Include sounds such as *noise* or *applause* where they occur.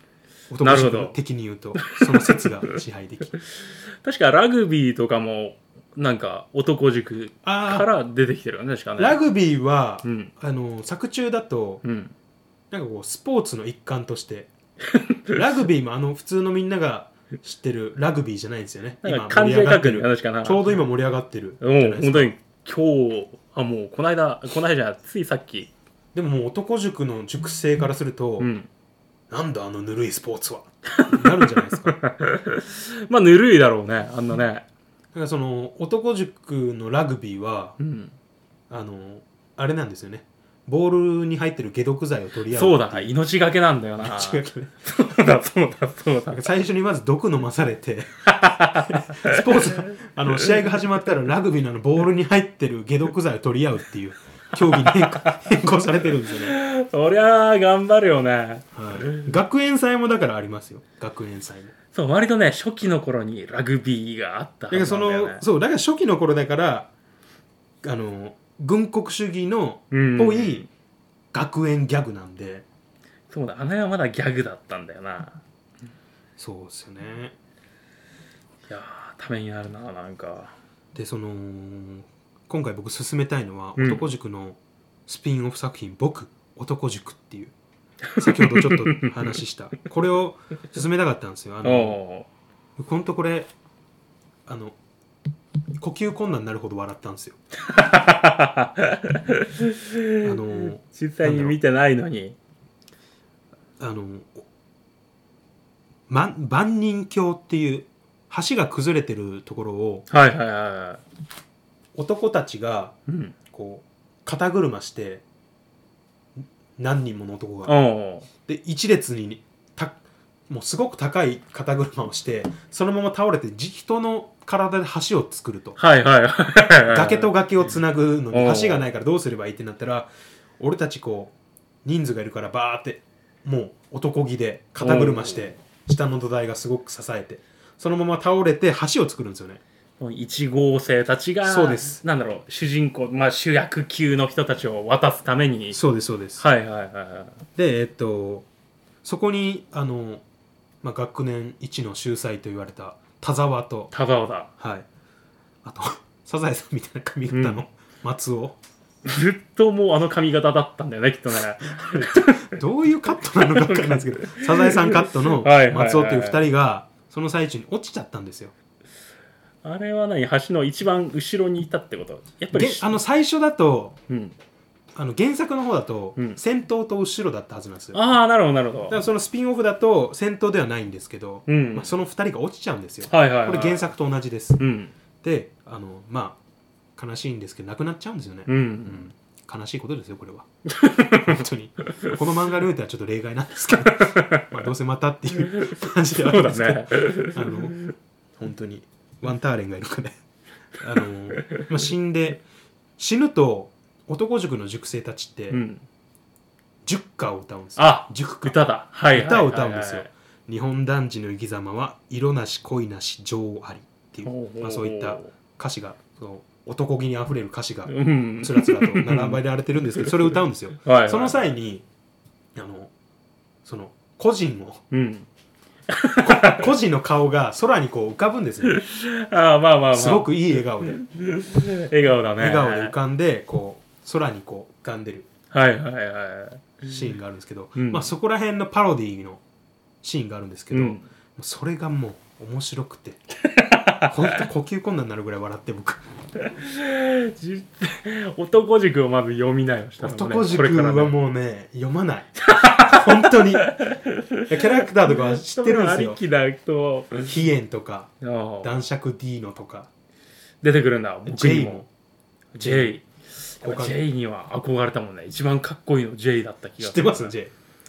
男なるほ塾ど的に言うとその説 *laughs* が支配的確かラグビーとかもなんか男塾かああら出てきてるよね確かねラグビーは、うんあの作中だとうんなんかこうスポーツの一環としてラグビーもあの普通のみんなが知ってるラグビーじゃないんですよねなんか今漢盛り字上でが書っくてんるだよ確かなちょうど今盛り上がってるじゃもないうです本か当に今日あもうこの間この間じゃないついさっきでももう男塾の塾生からすると、うんなんだあのぬるいスポーツはなるんじゃないです *laughs* かだかまあぬるいだろうねあんなねらその男塾のラグビーはうんあのあれなんですよねボールに入ってる解毒剤を取り合うそうだな命がけなんだよな違うけど *laughs* そうだそうだそうだなんか最初にまず毒飲まされて *laughs* スポーツあの試合が始まったらラグビーのあのボールに入ってる解毒剤を取り合うっていう競技に変更変更されてるんですよね、そりゃあ頑張るよねはい、学園祭もだからありますよ学園祭もそう割とね初期の頃にラグビーがあっだたはかずらそなんだよのねそうだから初期の頃だからあの軍国主義のうんぽい学園ギャグなんで、そうだあの辺はまだギャグだったんだよなそうですよねいやーためになるななんかでその今回僕勧めたいのは、うん男塾のスピンオフ作品「僕男塾」っていう先ほどちょっと話したこれを勧めたかったんですよあのおほんとこれあの呼吸困難になるほど笑ったんですよあの *laughs* 実際に見てないのにあの、ま、万人橋っていう橋が崩れてるところをはいはいは男たちがい、うん、こう肩車して何人もの男が、おで一列にたもうすごく高い肩車をしてそのまま倒れてじ人の体で橋を作るとはいはいはい。崖と崖をつなぐのおうに橋がないからどうすればいいってなったら俺たちこう人数がいるからバーってもう男気で肩車して下の土台がすごく支えてそのまま倒れて橋を作るんですよね1号生たちが、そうですなんだろう、主人公、まあ主役級の人たちを渡すために、そうですそうですはいはいはいはでえっとそこにあの、まあ、学年一の秀才と言われた田沢とい。田沢だ。はいあと *laughs* サザエさんみたいな髪型うんの松尾、ずっともうあの髪型だったんだよね、きっ *laughs* とね。どういうカットなのか分からないですけ *laughs* どサザエさんカットのはいはいはい松尾という2人がその最中に落ちちゃったんですよあれは何橋の一番後ろにいたってことやっぱりげ、あの最初だとうん、あの原作の方だとうん先頭と後ろだったはずなんですよ、ああ、なるほど、なるだほからど。そのスピンオフだと先頭ではないんですけど、うんまあ、その2人が落ちちゃうんですよ、はいはい、はい。これ原。作と同じですうん。であのまあ悲しいんですけどなくなっちゃうんですよね、うん。うん悲しいことですよこれ *laughs* は本当にこの漫画においてはちょっと例外なんです *laughs* けどまあどうせまたっていう感じではあそるうんでだすけど、 *laughs* ね。あの本当にワンターレンがいるから *laughs* ねあの、まあ、死んで死ぬと男塾の塾生たちってうん。塾歌を歌うんですよ、あ、塾歌歌だ。はいはいはい、歌はい。を歌うんですよ日本男児の生き様は色なし恋なし情ありっていほうほううほうまあ、そういった歌詞がそう男気にあふれる歌詞がうん。つらつらと並べられてるんですけどそれを歌うんですよはいはいその際にあのその個人をうん。個人の顔が空にこう浮かぶんですよあ *laughs* あ、まあまあまあ。すごくいい笑顔で笑顔だね。笑顔で浮かんでこう空にこう浮かんでるはいはいはい。シーンがあるんですけど、うんまあ、そこら辺のパロディーのシーンがあるんですけど、うんそれがもう面白 *laughs* くてほんと呼吸困難になるぐらい笑って僕じ男塾をまず読みなよ、したのね男塾これからはねもうね読まない本当にいやキャラクターとかは知ってるんですありよきだと、飛燕とかああ男爵ディーノとか出てくるんだ、僕ジェにイもも。 J。交換 J には憧れたもんね。一番かっこいいの J だった気知がってますジェイ